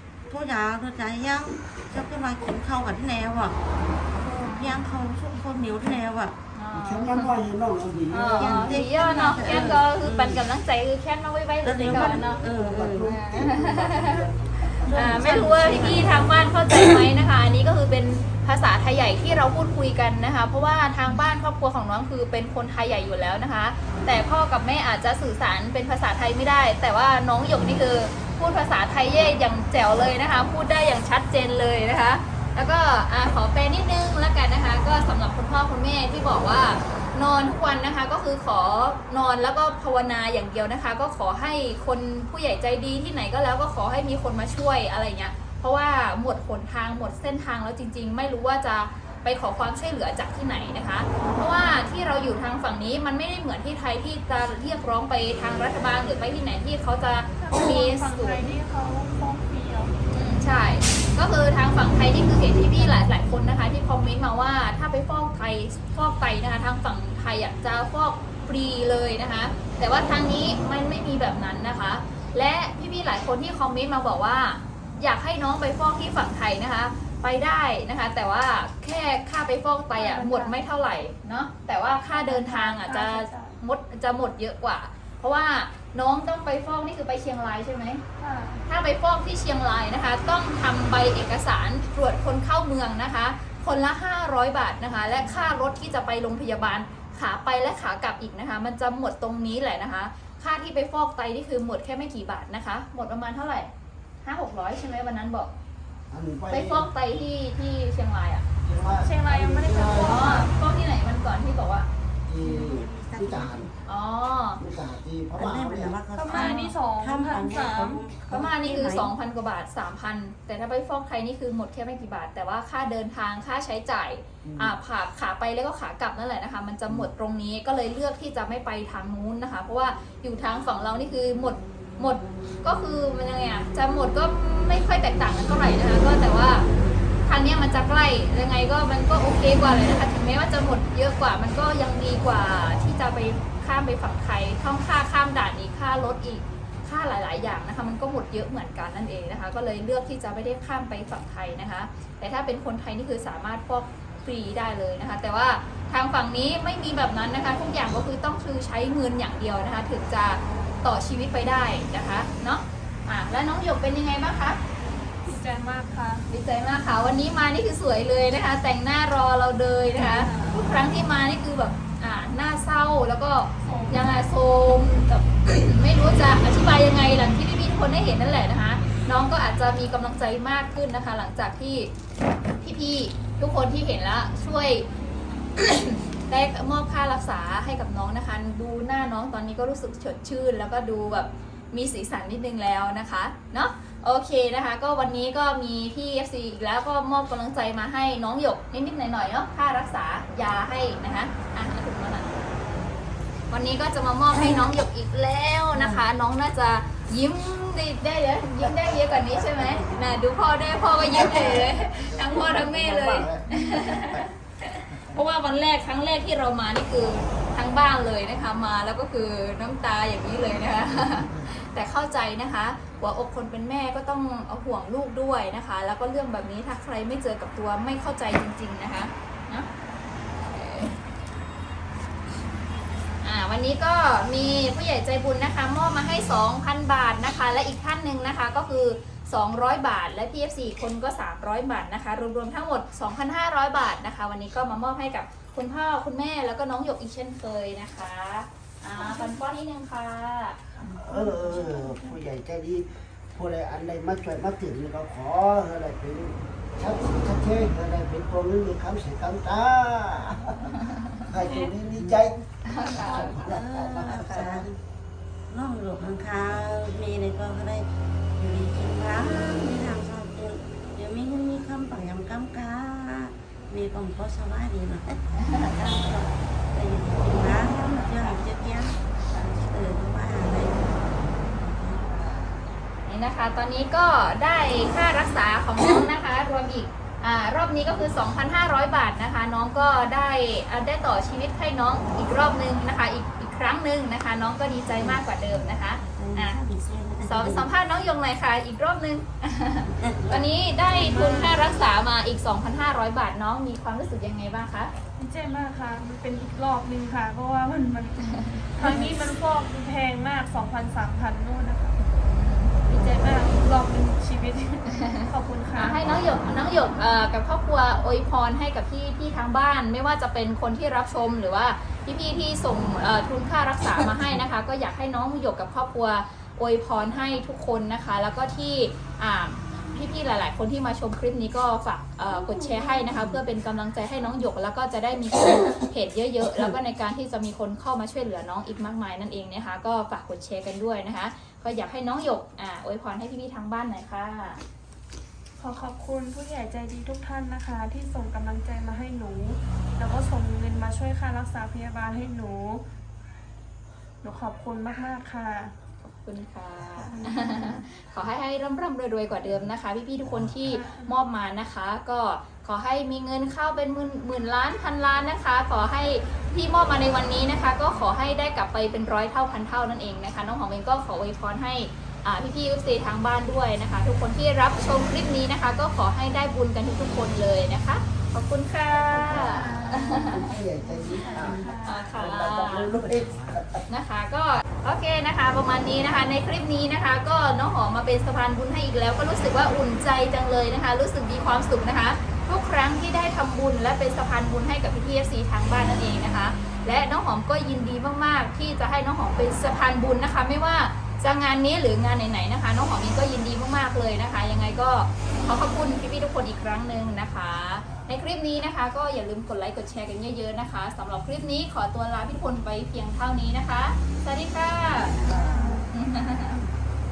ทุกอย่างทุกใจยังจะขึ้นมากินข้าวกับที่แนวอะย่างเขาชุบคนเหนียวที่แนวอะอ๋อฉันยังว่าอยู่น้องเอาดีอ๋อดีเยอะเนาะแค่ก็คือปั่นกำลังใจคือแค่มาไว้ไว้แล้วเลเดี๋ยยวก่มัอนนเนาะเอ่าไม่รู้ว่าพี่ๆทางบ้านเข้าใจไหมนะคะ อันนี้ก็คือเป็นภาษาไทยใหญ่ที่เราพูดคุยกันนะคะ เพราะว่าทางบ้านครอบครัวของน้องคือเป็นคนไทยใหญ่อยู่แล้วนะคะ แต่พ่อกับแม่อาจจะสื่อสารเป็นภาษาไทยไม่ได้ แต่ว่าน้องหยกนี่คือพูดภาษาไทยเย่อย่างแจ๋วเลยนะคะ พูดได้อย่างชัดเจนเลยนะคะ แล้วก็อ่าขอแปลนิดนึงแล้วกันนะคะ ก็สำหรับคุณพ่อคุณแม่ที่บอกว่า นอนทุกวันนะคะก็คือขอนอนแล้วก็ภาวนาอย่างเดียวนะคะ ก็ขอให้คนผู้ใหญ่ใจดีที่ไหนก็แล้วก็ขอให้มีคนมาช่วยอะไรเงี้ยเพราะว่าหมดหนทางหมดเส้นทางแล้วจริง ๆ ไม่รู้ว่าจะไปขอความช่วยเหลือจากที่ไหนนะคะ เพราะว่าที่เราอยู่ทางฝั่งนี้มันไม่ได้เหมือนที่ไทยที่จะเรียกร้องไปทางรัฐบาลหรือไปที่ไหนที่เขาจะมีฝั่งศูไทยนี่เขาฟ้องฟรีเหรออืมใช่ ก็คือทางฝั่งไทยนี่คือเห็นพี่ๆหลายหลายคนนะคะ ที่คอมเมนต์มาว่าถ้าไปฟอกไทยฟอกไตนะคะทางฝั่ง ไทยอะจะฟอกฟรีเลยนะคะ แต่ว่าทางนี้มันไม่มีแบบนั้นนะคะ และพี่ๆหลายคนที่คอมเมนต์มาบอกว่า อยากให้น้องไปฟอกที่ฝั่งไทยนะคะไปได้นะคะ แต่ว่าแค่ค่าไปฟอกไตอะหมดไม่เท่าไหร่เนาะแต่ว่าค่าเดินทางอะจะหมดจะหมดเยอะกว่า เพราะว่าน้องต้องไปฟอกนี่คือไปเชียงรายใช่ไหมค่ะถ้าไปฟอกที่เชียงรายนะคะ ต้องทำใบเอกสารตรวจคนเข้าเมืองนะคะ คนละ 500 บาทนะคะ และค่ารถที่จะไปโรงพยาบาล ขาไปและขากลับอีกนะคะ มันจะหมดตรงนี้แหละนะคะ ค่าที่ไปฟอกไตนี่คือหมดแค่ไม่กี่บาทนะคะ หมดประมาณเท่าไหร่ห้าหกร้อยใช่ไหมวันนั้นบอกอันนี้ไปไปฟอกไตที่ที่เชียงรายอะ เชียงรายยังไม่ได้ไปฟอ๋ออกฟอกที่ไหนมันก่อนที่บอกว่าที่ที่ทหาร อ๋อที่ทหารที่พอัม่านนี้เขาเป็นเนี่ยว่าเขาประมาณนี่สองทำพัอันนนี้สามพม่านี่คือ 2,000 กว่าบาท 3,000 แต่ถ้าไปฟอกไทยนี่คือหมดแค่ไม่กี่บาท แต่ว่าค่าเดินทางค่าใช้จ่ายอ่าผ่าขาไปแล้วก็ขากลับนั่นแหละนะคะ มันจะหมดตรงนี้ก็เลยเลือกที่จะไม่ไปทางนู้นนะคะ เพราะว่าอยู่ทางฝั่งเรานี่คือหมดหมดก็คือมันยังไงอะจะหมดก็ไม่ค่อยแตกต่างกันเท่าไหร่นะคะ ก็แต่ว่า ทางเนี้ยมันจะใกล้ยังไงก็มันก็โอเคกว่าเลยนะคะถึงแม้ว่าจะหมดเยอะกว่ามันก็ยังดีกว่าที่จะไปข้ามไปฝั่งไทยท่องค่าข้ามด่านอีกค่ารถอีกค่าหลาย ๆ อย่างนะคะมันก็หมดเยอะเหมือนกันนั่นเองนะคะ ก็เลยเลือกที่จะไม่ได้ข้ามไปฝั่งไทยนะคะ แต่ถ้าเป็นคนไทยนี่คือสามารถฟอกฟรีได้เลยนะคะ แต่ว่าทางฝั่งนี้ไม่มีแบบนั้นนะคะ ทุกอย่างก็คือต้องคือใช้เงินอย่างเดียวนะคะ ถึงจะต่อชีวิตไปได้นะคะเนาะอะแล้วน้องหยกเป็นยังไงบ้างคะ ดีใจมากค่ะ ดีใจมากค่ะ วันนี้มานี่คือสวยเลยนะคะ แต่งหน้ารอเราเลยนะคะ ทุกครั้งที่มานี่คือแบบอ่าหน้าเศร้าแล้วก็ยังไงโซมแบบไม่รู้จะอธิบายยังไงหลังที่พี่ๆทุกคนได้เห็นนั่นแหละนะคะ น้องก็อาจจะมีกำลังใจมากขึ้นนะคะ หลังจากที่พี่ๆทุกคนที่เห็นแล้วช่วยได้มอบค่ารักษาให้กับน้องนะคะ ดูหน้าน้องตอนนี้ก็รู้สึกสดชื่น แล้วก็ดูแบบ มีสีสันนิดนึงแล้วนะคะเนาะโอเคนะคะ ก็วันนี้ก็มีพี่ FC อีกแล้วก็มอบกำลังใจมาให้น้องหยกนิดๆหน่อยๆเนาะค่ารักษายาให้นะคะอะเอาถุงมาหน่อยวันนี้ก็จะมามอบให้น้องหยกอีกแล้วนะคะ น้องน่าจะยิ้มได้ได้เยอะยิ้มได้เยอะกว่านี้ใช่ไหมนะดูพ่อได้วยพ่อก็ยิ้มเลยทั้งพ่อทั้งแม่เลย เพราะว่าวันแรกครั้งแรกที่เรามานี่คือทั้งบ้านเลยนะคะมาแล้วก็คือน้ำตาอย่างนี้เลยนะคะ แต่เข้าใจนะคะ หัวอกคนเป็นแม่ก็ต้องเอาห่วงลูกด้วยนะคะ แล้วก็เรื่องแบบนี้ถ้าใครไม่เจอกับตัวไม่เข้าใจจริง ๆนะคะนะวันนี้ก็มีผู้ใหญ่ใจบุญนะคะ มอบมาให้ 2,000 บาทนะคะ และอีกท่านหนึ่งนะคะก็คือ 200 บาท และ PF4 คนก็ 300 บาทนะคะ รวมๆทั้งหมด 2,500 บาทนะคะ วันนี้ก็มามอบให้กับคุณพ่อคุณแม่แล้วก็น้องหยกอีกเช่นเคยนะคะอ่าปันป้อนนิดนึงค่ะ เออเออผู้ใหญ่ใจดีผู้ใดอันใดมาช่วยมาถึงก็ขออะไรเป็นชัดชัดเจนอะไรเป็นตัวนึงคำเสียคำตาให้ตัวนี้ดีใจน้องหลวงข้างๆมีในก็ได้อยู่ดีกินร้านมีทางชอบจนเดี๋ยวมีเงินมีคำปังยำกำกามีกองพอสบายดีหน่อยแต่อยู่ดีกินร้านเจ้าเจ้าเกี้ยเออว่าอะไร นี่นะคะ ตอนนี้ก็ได้ค่ารักษาของน้องนะคะ รวมอีกอารอบนี้ก็คือ 2,500 บาทนะคะ น้องก็ได้อ่าได้ต่อชีวิตให้น้องอีกรอบนึงนะคะ อีกอีกครั้งหนึ่งนะคะ น้องก็ดีใจมากกว่าเดิมนะคะอะสอบสัมภาษณ์น้องยงหน่อยค่ะ อีกรอบนึง ตอนนี้ได้ทุนค่ารักษามาอีก 2,500 บาทน้องมีความรู้สึกยังไงบ้างคะดีใจมากค่ะ มันเป็นอีกรอบนึงค่ะ เพราะว่ามันมันครั้งนี้มันฟอกแพงมาก 2,000 3,000นู่นนะคะดี ใจมากอีกรอบนึงชีวิต ขอบคุณค่ะ ให้น้องหยกน้องหยกเอ่อกับครอบครัวอวยพรให้กับพี่พี่ทางบ้าน ไม่ว่าจะเป็นคนที่รับชมหรือว่าพี่พี่ๆที่ส่งเอ่อทุนค่ารักษามาให้นะคะ ก็อยากให้น้องหยกกับครอบครัวอวยพรให้ทุกคนนะคะ แล้วก็ที่อ่าพี่ๆหลาย ๆ คนที่มาชมคลิปนี้ก็ฝากเอ่อกดแชร์ให้นะคะ เพื่อเป็นกำลังใจให้น้องหยกแล้วก็จะได้มีคนเพจเยอะ ๆ แล้วก็ในการที่จะมีคนเข้ามาช่วยเหลือน้องอีกมากมายนั่นเองนะคะ ก็ฝากกดแชร์กันด้วยนะคะ ก็อยากให้น้องหยกอ่าอวยพรให้พี่ๆทางบ้านหน่อยค่ะ ขอขอบคุณผู้ใหญ่ใจดีทุกท่านนะคะ ที่ส่งกำลังใจมาให้หนู แล้วก็ส่งเงินมาช่วยค่ารักษาพยาบาลให้หนู หนูขอบคุณมากๆค่ะ ขอบคุณค่ะ ขอให้ให้ร่ำร่ำรวยๆกว่าเดิมนะคะ พี่ๆทุกคนที่มอบมานะคะ ก็ ขอให้มีเงินเข้าเป็นหมื่นหมื่นล้านพันล้านนะคะ ขอให้ที่มอบมาในวันนี้นะคะ ก็ขอให้ได้กลับไปเป็นร้อยเท่าพันเท่านั่นเองนะคะ น้องหอมเองก็ขออวยพรให้อ่พี่ยูซีทางบ้านด้วยนะคะ ทุกคนที่รับชมคลิปนี้นะคะ ก็ขอให้ได้บุญกันทุกๆคนเลยนะคะ ขอบคุณค่ะให้ใจดีค่ะค่ะนะคะก็โอเคนะคะ ประมาณนี้นะคะ ในคลิปนี้นะคะ ก็น้องหอมมาเป็นสะพานบุญให้อีกแล้ว ก็รู้สึกว่าอุ่นใจจังเลยนะคะ รู้สึกมีความสุขนะคะ ทุกครั้งที่ได้ทำบุญและเป็นสะพานบุญให้กับพี่พีเอฟซีทางบ้านนั่นเองนะคะ และน้องหอมก็ยินดีมากๆ ที่จะให้น้องหอมเป็นสะพานบุญนะคะ ไม่ว่าจะงานนี้หรืองานไหนๆนะคะ น้องหอมเองก็ยินดีมากๆเลยนะคะ ยังไงก็ขอขอบคุณพี่ๆทุกคนอีกครั้งหนึ่งนะคะ ในคลิปนี้นะคะ ก็อย่าลืมกดไลค์กดแชร์กันเยอะๆนะคะสำหรับคลิปนี้ขอตัวลาพี่ทุกคนไปเพียงเท่านี้นะคะสวัสดีค่ะ